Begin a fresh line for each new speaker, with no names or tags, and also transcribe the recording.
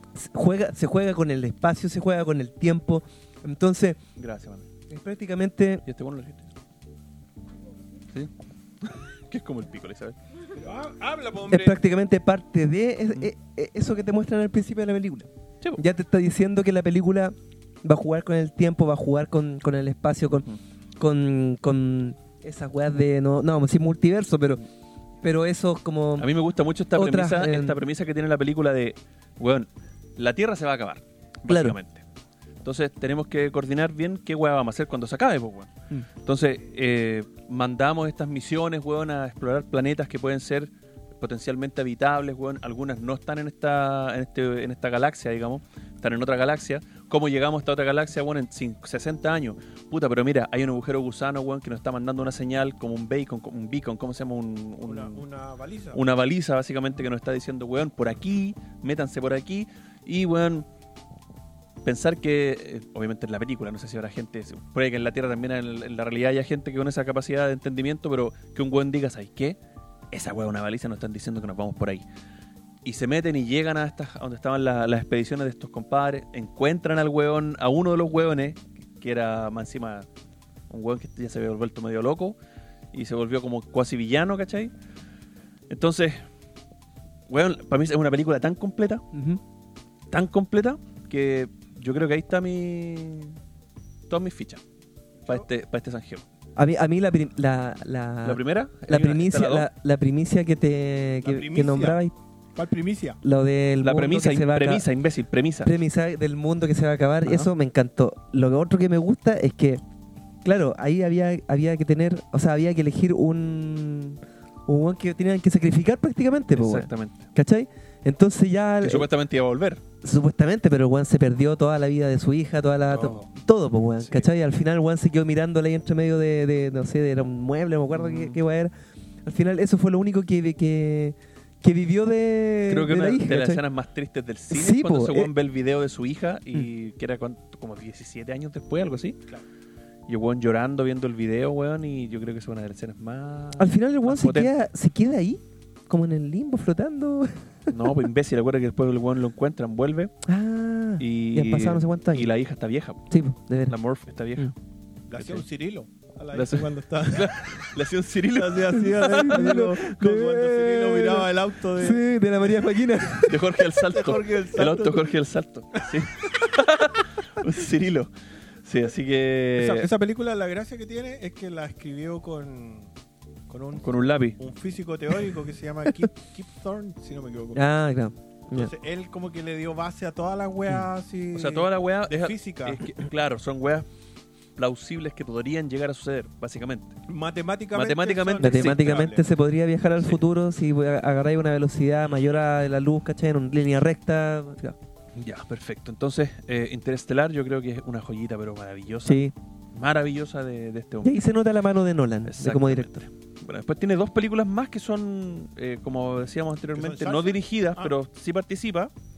se juega, se juega con el espacio, se juega con el tiempo. Entonces,
Gracias, mami.
es prácticamente
¿Y este bueno lo dijiste? Sí. que es como el pico, ¿sabes?
Pero ha- habla, po,
es
hombre.
prácticamente parte de es- eh, eh, eso que te muestran al principio de la película.
Sí, po.
Ya te está diciendo que la película va a jugar con el tiempo, va a jugar con, con el espacio, con, con, con esas weas de. No, no vamos a decir multiverso, pero, pero eso como.
A mí me gusta mucho esta,
Otras,
premisa,
eh,
esta premisa que tiene la película de, weón, la Tierra se va a acabar,
Claro.
básicamente. Entonces tenemos que coordinar bien qué weá vamos a hacer cuando se acabe, pues, weón.
Mm.
Entonces eh, mandamos estas misiones, weón, a explorar planetas que pueden ser potencialmente habitables, weón. Algunas no están en esta, en, este- en esta galaxia, digamos. Están en otra galaxia. ¿Cómo llegamos a esta otra galaxia, weón, en cin- 60 años? Puta, pero mira, hay un agujero gusano, weón, que nos está mandando una señal como un beacon, como un beacon, ¿cómo se llama? Un- un-
Una, una baliza.
una baliza básicamente que nos está diciendo, weón, por aquí, métanse por aquí. Y, weón, pensar que, eh, obviamente en la película, no sé si habrá gente, puede que en la Tierra también, en, en la realidad haya gente que con esa capacidad de entendimiento, pero que un weón diga, ¿sabes qué? Esa weón, una baliza, nos están diciendo que nos vamos por ahí. Y se meten y llegan a, estas, a donde estaban la- las expediciones de estos compadres, encuentran al weón, a uno de los weones, que era más encima un weón que ya se había vuelto medio loco y se volvió como cuasi villano, ¿cachai? Entonces, weón, para mí es una película tan completa,
Ujú.
tan completa, que yo creo que ahí está mi. todas mis fichas para este, para este San Geo.
A mí, a mí la, prim- la, la-
La primera,
Ah, la
hay una-
primicia,
está
la,
la dos.
la primicia que te que,
primicia.
que nombrabais,
¿Cuál primicia?
lo del
la
mundo
premisa,
que se va a
premisa, imbécil, premisa.
aca- premisa del mundo que se va a acabar,
Ajá.
eso me encantó. Lo que otro que me gusta es que, claro, ahí había, había que tener, o sea, había que elegir un un weón que tenían que sacrificar prácticamente, po, weón.
Exactamente.
¿cachai? Entonces ya
Que
eh,
supuestamente iba a volver.
supuestamente, pero el weón se perdió toda la vida de su hija, toda la
Todo.
to- todo, pues weón,
Sí.
¿cachai? Al final weón se quedó mirándola ahí entre medio de, de, no sé, de- era un mueble, no me acuerdo qué,
Mm.
qué weón era. Al final eso fue lo único que, que, que vivió de,
Creo que
de
una
Eh, la hija,
de las
¿cachai?
escenas más tristes del cine
Sí,
es cuando
po,
se weón
eh. Mm.
ve el video de su hija y que era cuánto, como 17 años después, algo así.
Claro.
Y el weón llorando viendo el video, weón, y yo creo que es una de las escenas más.
Al final el weón
más
se
potentes.
queda, se queda ahí, como en el limbo, flotando.
No, pues imbécil, acuerda que después el weón lo encuentran, vuelve
Ah,
y.
y han pasado no sé cuántos años.
Y la hija está vieja, po.
sí, po, de
la
verdad.
Morph está vieja.
Le hacía
Ok.
un Cirilo. A
Le
la hija
hacía-
cuando estaba.
Le hacía un Cirilo,
Le hacía así, como, como cuando Cirilo
Bien.
miraba el auto de,
Sí, de la María Joaquina.
de Jorge el Salto.
de Jorge del Santo.
El auto Jorge el Salto. Sí. un Cirilo. Sí, así que.
Esa, esa película, la gracia que tiene es que la escribió con, con, un,
Con un lápiz.
un físico teórico que se llama Kip, Kip Thorne, si no me equivoco.
ah, claro. Ya.
Entonces, él como que le dio base a todas las weas así.
Mm. O sea, toda la weá.
de
es-
física.
es que, claro, son weas plausibles que podrían llegar a suceder, básicamente.
Matemáticamente.
Matemáticamente,
son
Matemáticamente
inexplicables.
se podría viajar al
Sí.
futuro si a- agarráis una velocidad mayor a la luz, ¿cachai? En una línea recta. Claro.
Ya, perfecto. Entonces, eh, Interestelar yo creo que es una joyita, pero maravillosa.
Sí.
Maravillosa de, de este
Y
hombre.
ahí se nota la mano de Nolan, de como
Exactamente.
director.
Bueno, después tiene dos películas más que son, eh, como decíamos anteriormente, no
salsa?
dirigidas,
Ah.
pero sí participa,